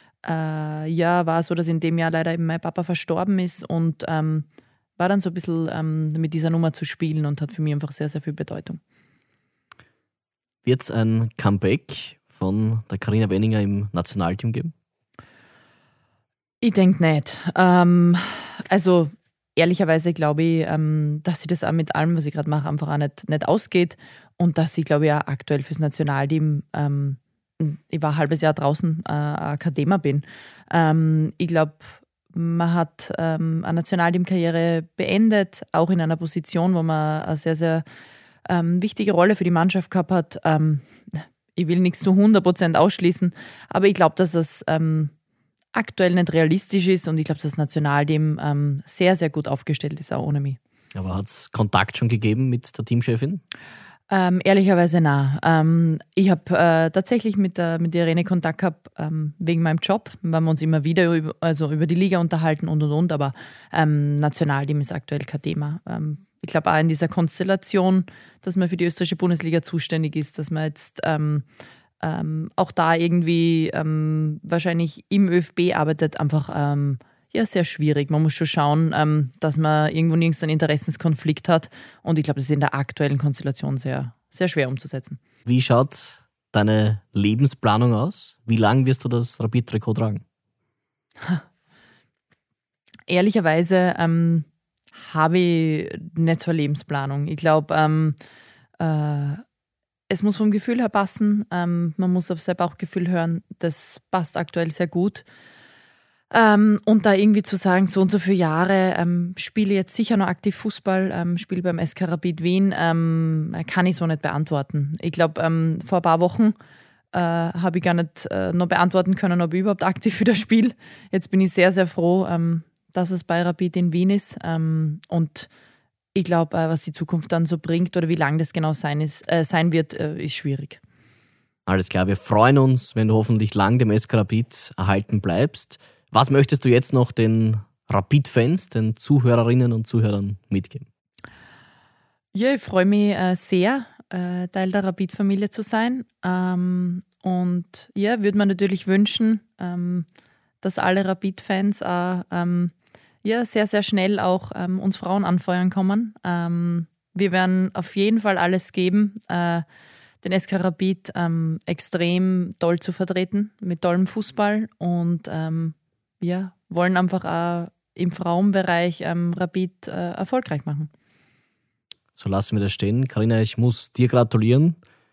äh, ja, war so, dass in dem Jahr leider eben mein Papa verstorben ist und ähm, war dann so ein bisschen ähm, mit dieser Nummer zu spielen und hat für mich einfach sehr, sehr viel Bedeutung. Wird es ein Comeback von der Karina Wenninger im Nationalteam geben? Ich denke nicht. Ähm, also ehrlicherweise glaube ich, ähm, dass sie das auch mit allem, was ich gerade mache, einfach auch nicht, nicht ausgeht und dass ich glaube ich auch aktuell fürs Nationalteam, ähm, ich war ein halbes Jahr draußen, äh, Akadema bin. Ähm, ich glaube, man hat ähm, eine Nationalteamkarriere beendet, auch in einer Position, wo man eine sehr, sehr ähm, wichtige Rolle für die Mannschaft gehabt hat. Ähm, ich will nichts zu 100% ausschließen, aber ich glaube, dass das ähm, aktuell nicht realistisch ist und ich glaube, dass das Nationalteam ähm, sehr, sehr gut aufgestellt ist, auch ohne mich. Aber hat es Kontakt schon gegeben mit der Teamchefin? Ähm, ehrlicherweise na. Ähm, ich habe äh, tatsächlich mit der, mit der Irene Kontakt gehabt ähm, wegen meinem Job, weil wir uns immer wieder über, also über die Liga unterhalten und und und, aber ähm, Nationalteam ist aktuell kein Thema. Ähm, ich glaube auch in dieser Konstellation, dass man für die österreichische Bundesliga zuständig ist, dass man jetzt ähm, auch da irgendwie wahrscheinlich im ÖFB arbeitet, einfach ja sehr schwierig. Man muss schon schauen, ähm, dass man irgendwo nirgends einen Interessenskonflikt hat. Und ich glaube, das ist in der aktuellen Konstellation sehr, sehr schwer umzusetzen. Wie schaut deine Lebensplanung aus? Wie lange wirst du das Rapid-Trikot tragen? Ehrlicherweise ähm, habe ich nicht eine Lebensplanung. Ich glaube, ähm, äh, es muss vom Gefühl her passen. Ähm, man muss auf sein Bauchgefühl hören. Das passt aktuell sehr gut. Ähm, und da irgendwie zu sagen, so und so viele Jahre ähm, spiele jetzt sicher noch aktiv Fußball, ähm, spiele beim SK Rapid Wien, ähm, kann ich so nicht beantworten. Ich glaube, ähm, vor ein paar Wochen äh, habe ich gar nicht äh, noch beantworten können, ob ich überhaupt aktiv wieder spiele. Jetzt bin ich sehr, sehr froh, ähm, dass es bei Rapid in Wien ist. und ich glaube, äh, was die Zukunft dann so bringt oder wie lang das genau sein, ist, äh, sein wird, äh, ist schwierig. Alles klar, wir freuen uns, wenn du hoffentlich lang dem SK Rapid erhalten bleibst. Was möchtest du jetzt noch den Rapid-Fans, den Zuhörerinnen und Zuhörern mitgeben? Ja, ich freue mich äh, sehr, äh, Teil der Rapid-Familie zu sein. Ähm, und ja, würde mir natürlich wünschen, ähm, dass alle Rapid-Fans äh, ähm, ja, sehr, sehr schnell auch ähm, uns Frauen anfeuern kommen. Ähm, wir werden auf jeden Fall alles geben, äh, den SK Rapid ähm, extrem toll zu vertreten, mit tollem Fußball und ähm, ja, wollen einfach auch im Frauenbereich ähm, Rapid äh, erfolgreich machen. So lassen wir das stehen. Karina, ich muss dir gratulieren.